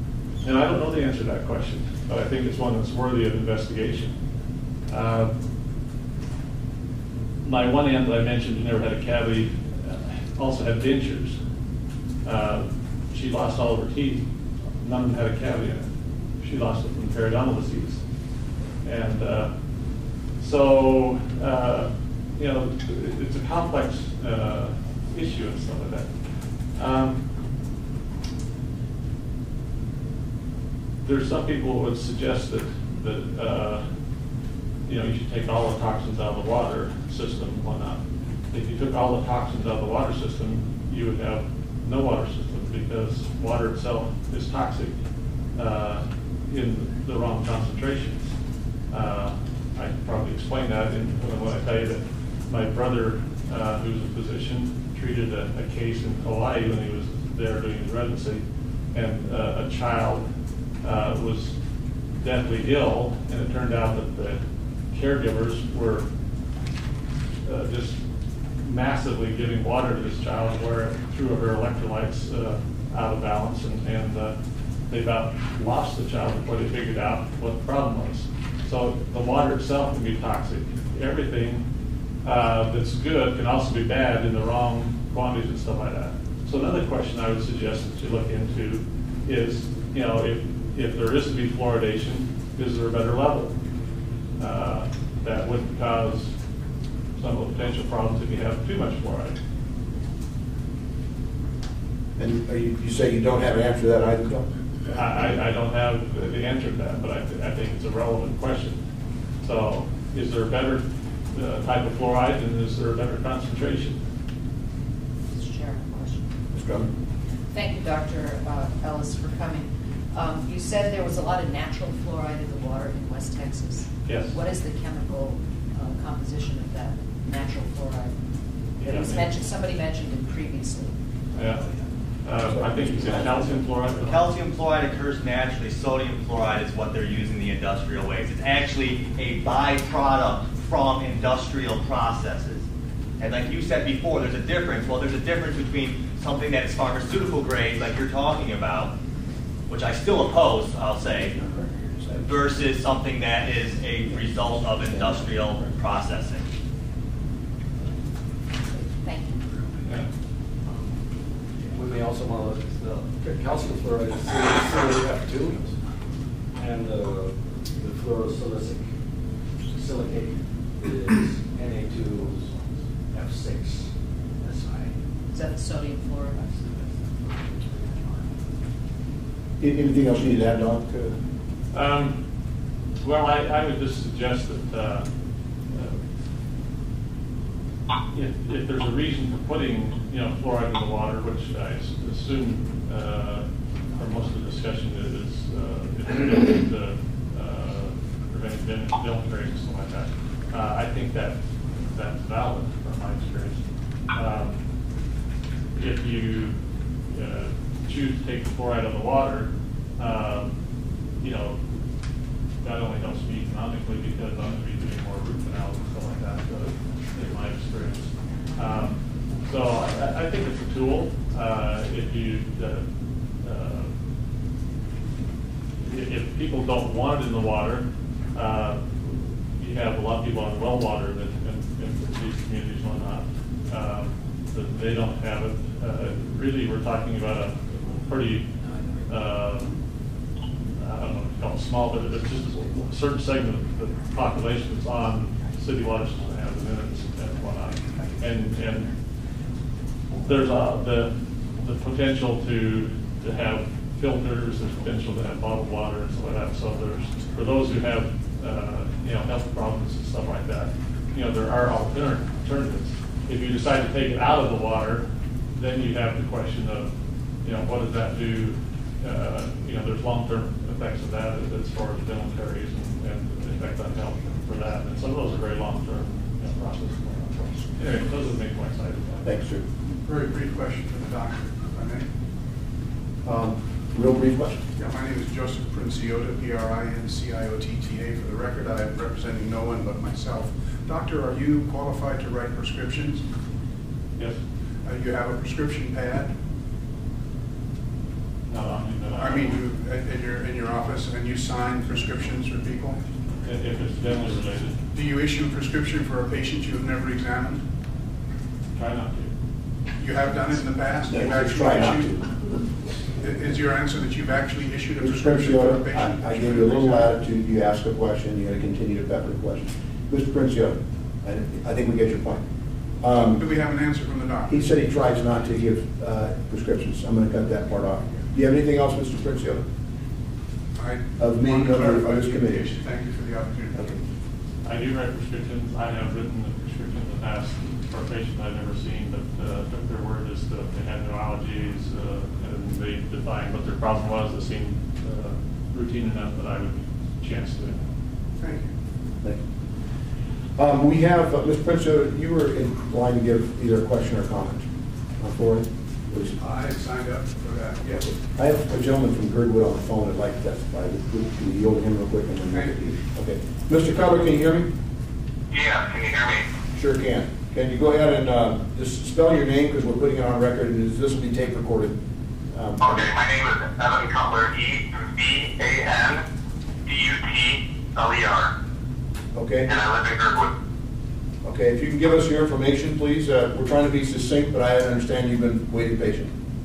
and I don't know the answer to that question, but I think it's one that's worthy of investigation. Uh, my one aunt that I mentioned who never had a cavity uh, also had dentures. Uh, she lost all of her teeth. None of them had a cavity in it. She lost it from periodontal disease. And uh, so, you know, it's a complex uh, issue and stuff like that. Um, there's some people who would suggest that, that, uh, you know, you should take all the toxins out of the water system and whatnot. If you took all the toxins out of the water system, you would have no water system because water itself is toxic uh, in the wrong concentrations. Uh, I can probably explain that in, when I tell you that my brother, uh, who's a physician, treated a, a case in Hawaii when he was there doing his residency, and uh, a child uh, was deathly ill, and it turned out that the caregivers were uh, just massively giving water to this child where it threw her electrolytes uh, out of balance, and, and uh, they about lost the child before they figured out what the problem was. So the water itself can be toxic. Everything uh, that's good can also be bad in the wrong quantities and stuff like that. So another question I would suggest that you look into is, you know, if, if there is to be fluoridation, is there a better level? Uh, that wouldn't cause some of the potential problems if you have too much fluoride. And are you, you say you don't have an answer to that either? I, I, don't have the answer to that, but I, I think it's a relevant question. So, is there a better uh, type of fluoride and is there a better concentration? Mr. Chair, question. Ms. Drummond? Thank you, Dr. uh, Ellis, for coming. Um, You said there was a lot of natural fluoride in the water in West Texas. Yes. What is the chemical uh, composition of that natural fluoride? It was Yeah. mentioned, somebody mentioned it previously. Yeah. Uh, I think it's calcium fluoride. Calcium fluoride occurs naturally. Sodium fluoride is what they're using the industrial ways. It's actually a byproduct from industrial processes. And like you said before, there's a difference. Well, there's a difference between something that is pharmaceutical grade, like you're talking about, which I still oppose, I'll say, versus something that is a result of industrial processing. Thank you. Yeah. We may also want to look at the calcium fluoride is still have two. And uh, fluorosilicic silicate is Na2F6SI. Is that the sodium fluoride? Anything else you need to add, Doc? Uh, Um, Well, I, I would just suggest that uh, uh, if, if there's a reason for putting, you know, fluoride in the water, which I assume uh, for most of the discussion is uh, it's to uh, prevent dental dental caries and stuff like that, uh, I think that, that's valid from my experience. Um, If you uh, choose to take the fluoride of the water, um, you know, that only helps me economically because I'm gonna be doing more root canals and stuff like that, uh, in my experience. Um, So I, I think it's a tool, uh, if you, uh, uh, if, if people don't want it in the water, uh, you have a lot of people on well water that, in, in these communities and whatnot, um, that they don't have it. Uh, really, we're talking about a pretty, um, I don't know call it small, but it's just a certain segment of the population that's on city water system that has it and whatnot. And, and there's a, the, the potential to, to have filters, there's potential to have bottled water and so on. So there's, for those who have, uh, you know, health problems and stuff like that, you know, there are alter- alternatives. If you decide to take it out of the water, then you have the question of, you know, what does that do? Uh, you know, there's long-term effects of that as far as dental caries and, and the effect on health for that. And some of those are very long-term, you know, processes. Anyway, those are the main points I have. Thanks, sir. Very brief question for the doctor, if I may. Um, Real brief question. Yeah, my name is Joseph Princiota, P-R-I-N-C-I-O-T-T-A. For the record, I am representing no one but myself. Doctor, are you qualified to write prescriptions? Yes? Uh, You have a prescription pad? No, I mean, that I mean, you, in in your, in your office, and you sign prescriptions for people? If if it's dental related, Do you issue a prescription for a patient you have never examined? try not to. You have done it in the past? No, You've actually try not issued- I- Is your answer that you've actually issued a Mr. prescription for a patient? I I gave you a little latitude, you ask a question, you gotta continue to pepper the question. Mr. Princiota, I I think we get your point. Um, Do we have an answer from the doctor? He said he tries not to give uh, prescriptions, I'm gonna cut that part off. Do you have anything else, Mr. Princiota? I Of me, want to of the- of clarify this the committee. indication. Thank you for the opportunity. Okay. I do write prescriptions. I have written the prescription in the past for a patient I've never seen, but uh, took their word as to they had no allergies, uh, and they defined what their problem was. It seemed uh, routine enough that I would chance to. Thank you. Thank you. Um, We have, uh, Mr. Princiota, you were in line to give either a question or comment on Ford, please. I signed up for that, yes. I have a gentleman from Girdwood on the phone that'd like to testify. Can you yield to him real quick and then? Thank you. Okay. Mr. Cutler, can you hear me? Yeah, can you hear me? Sure can. Can you go ahead and uh, just spell your name because we're putting it on record and this will be tape recorded. Um, Okay, my name is Evan Cutler, E V A N D U T L E R, Okay? and I live in Girdwood. Okay, if you can give us your information, please. Uh, We're trying to be succinct, but I understand you've been waiting patient.